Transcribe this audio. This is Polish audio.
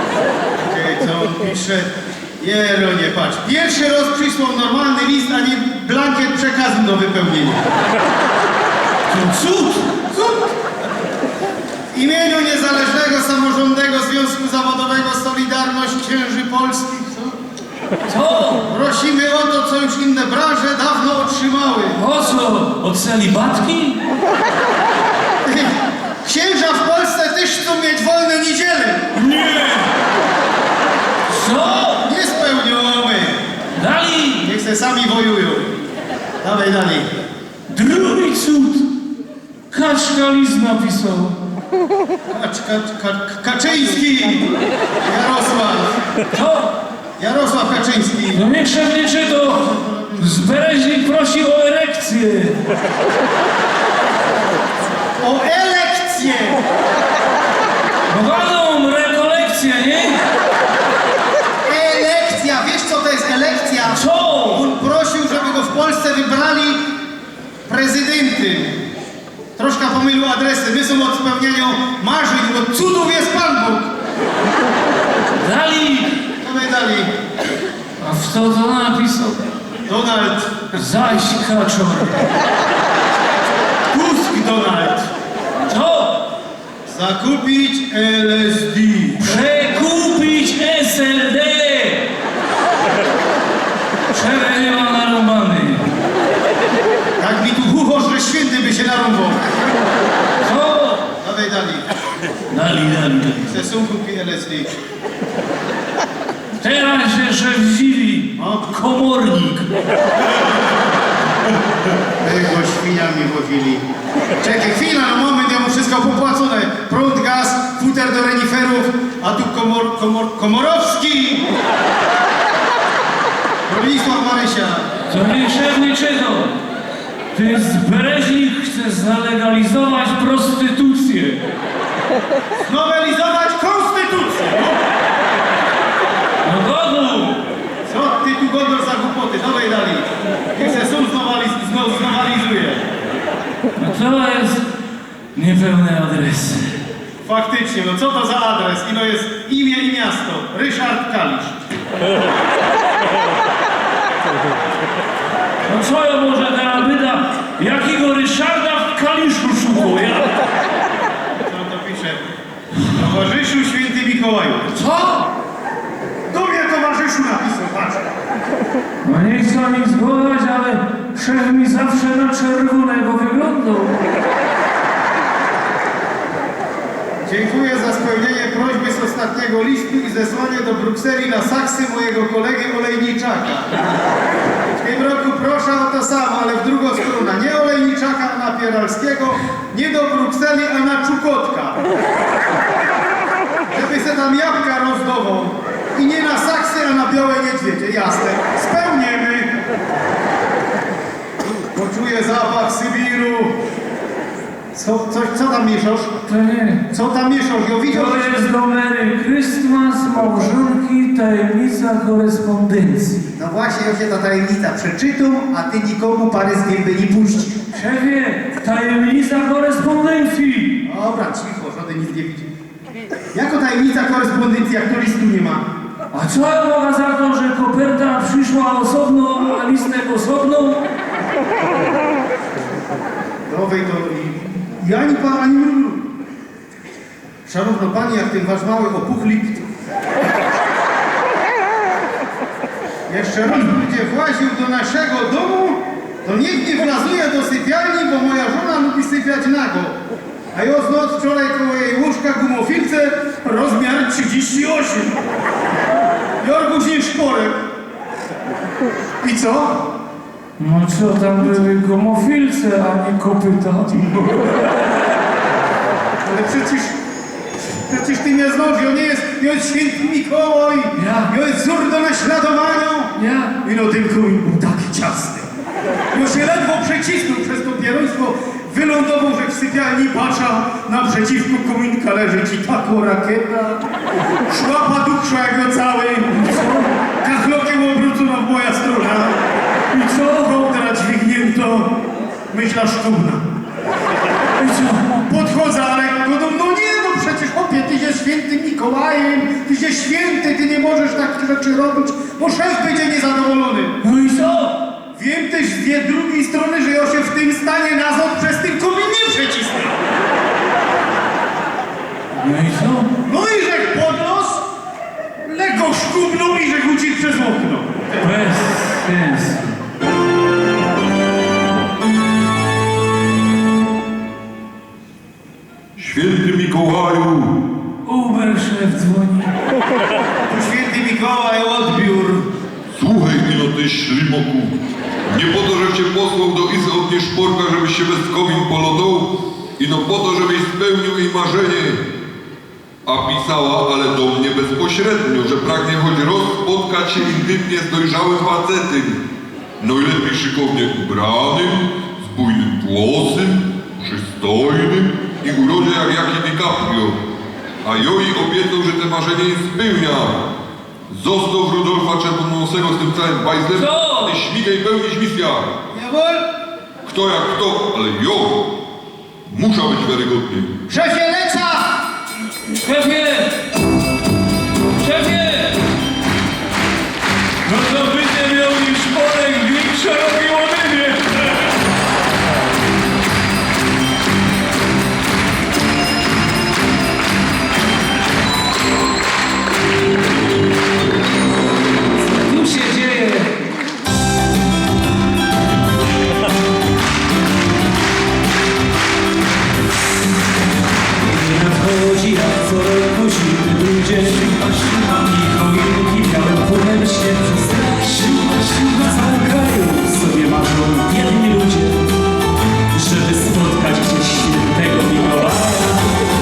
Okej, co on pisze? Jelo, nie patrz. Pierwszy raz przysłał normalny list, a nie blankiet przekazu do wypełnienia. To cud. W imieniu Niezależnego Samorządnego Związku Zawodowego Solidarność Księży Polskich co? Co? prosimy o to, co już inne branże dawno otrzymały. O co? Od celibatki? Księża w Polsce też chcą mieć wolne niedziele. Nie. Co? Niespełniony. Dali. Niech se sami wojują. Dawaj dalej. Drugi cud. Kaczka list napisał. Kacz, kacz, kacz, Kaczyński! Jarosław! To, Jarosław Kaczyński! no mnie szefniczy to Zbereźnik prosi o erekcję. O elekcję! Walną rekolekcję, nie? Elekcja! Wiesz co to jest elekcja? Co? On prosił, żeby go w Polsce wybrali prezydenty. Pomylił adresy. My są od spełniania marzeń, od cudów jest Pan Bóg. Dali. Co my dali? A w co to napisał? Donald. Zaś kaczor. Tusk Donald. To Zakupić LSD. przekupić SLD. Ma narąbany. Tak mi tu hucho, że święty by się narąbał. Dali, dali. Sesunku LSD. Teraz szef dziwi. Komornik. Tego świniami wozili. Czekaj, chwila, no moment, ja mu wszystko popłacone. Prąd, gaz, futer do reniferów, a tu komor, komor, Komorowski! Bronisław Marysia. To nie szef nie czytał. Ty z Bereźnik chcesz zalegalizować prostytucję. Nowelizować konstytucję! No godu! Co ty tu godno za głupoty? Dawaj dalej. Niech se sąd znowaliz- zno- znowalizuje. No to jest niepełny adres. Faktycznie, no co to za adres? Ino jest imię i miasto. Ryszard Kalisz. No co ja może teraz wyda? Jakiego Ryszarda w Kaliszu szukał? Ja... Co to pisze? Towarzyszu Święty Mikołaju. Co? Do mnie towarzyszu napisał, patrz. No nie chcę nic zwołać, ale szef mi zawsze na czerwonego wyglądał. Dziękuję za spełnienie prośby z ostatniego listu i zesłanie do Brukseli na saksy mojego kolegi Olejniczaka. W tym roku proszę o to samo, ale w drugą stronę. Nie Olejniczaka, a Napieralskiego, nie do Brukseli, a na Czukotka. Żeby se tam jabłka rozdawał. I nie na saksy, a na białe niedźwiedzie. Jasne. Spełniemy. Poczuję zapach Sybiru. Co, co, co tam mieszasz? Nie. Co tam mieszasz? Ja widział, To jest do Merry Christmas, małżonki, tajemnica korespondencji. No właśnie, ja się ta tajemnica przeczytam, a ty nikomu parę z gęby nie puścisz. Szefie, tajemnica korespondencji. Dobra, cicho, żaden nic nie widzi. Jako tajemnica korespondencji, jak to listu nie ma? A co ja mogę za to, że koperta przyszła osobno, a listek osobno? Nowej to i, i ani pan, ani lulu. Szanowno pani, jak ten wasz mały opuchlik... Jeszcze raz będzie właził do naszego domu, to niech nie wlazuje do sypialni, bo moja żona lubi sypiać nago. A ja z noc wczoraj koło jej łóżka gumofilce rozmiar 38. Jorguś nie szporek. I co? No co tam były gomofilce, a nie kopyta. Ale przecież, przecież ty nie znasz, ja nie jest, ja jest święty Mikołaj, Ja? ja jest wzór do naśladowania. Ja? I no tylko mi był taki ciasny. Ja się ledwo przecisnął przez to pieroństwo, wylądował, że w sypialni bacza naprzeciwko kominka leży ci tako rakieta. Szłapa duchsza jak cały. Kachlokiem obrócono w moja strona. I co? Kołdra dźwignięto, myśla co? Podchodzę, ale no, no, no nie, no przecież chłopie, ty jest świętym Mikołajem, ty jest święty, ty nie możesz takich rzeczy robić, bo szef będzie niezadowolony. No i co? Wiem też z dwie drugiej strony, że ja się w tym stanie na ząb przez ten komin nie przecisnę. No i co? No i że podnos, lekko szkubnął i że uciekł przez okno. Bez sensu. Święty Mikołaju, Uber szef dzwoni. Święty Mikołaj odbiór. słuchaj ino ty ślimoku. Nie po to, że cię posłał do Izy od nieszporka, żebyś się bez komin polotał, ino po to, żebyś spełnił jej marzenie. A pisała, ale do mnie bezpośrednio, że pragnie choć raz spotkać się intymnie z dojrzałym facetem. No i lepiej szykownie ubranym, z bujnym włosem, przystojnym i urodzie jak jaki DiCaprio. A Joi obiecał, że te marzenie spełnia. Został Rudolfa Czerwonosego z tym całym bajzlem. Co? Ty śmigaj pełnić misja. Jawol, Kto jak kto, ale jo! Muszę być wiarygodny. Szefie!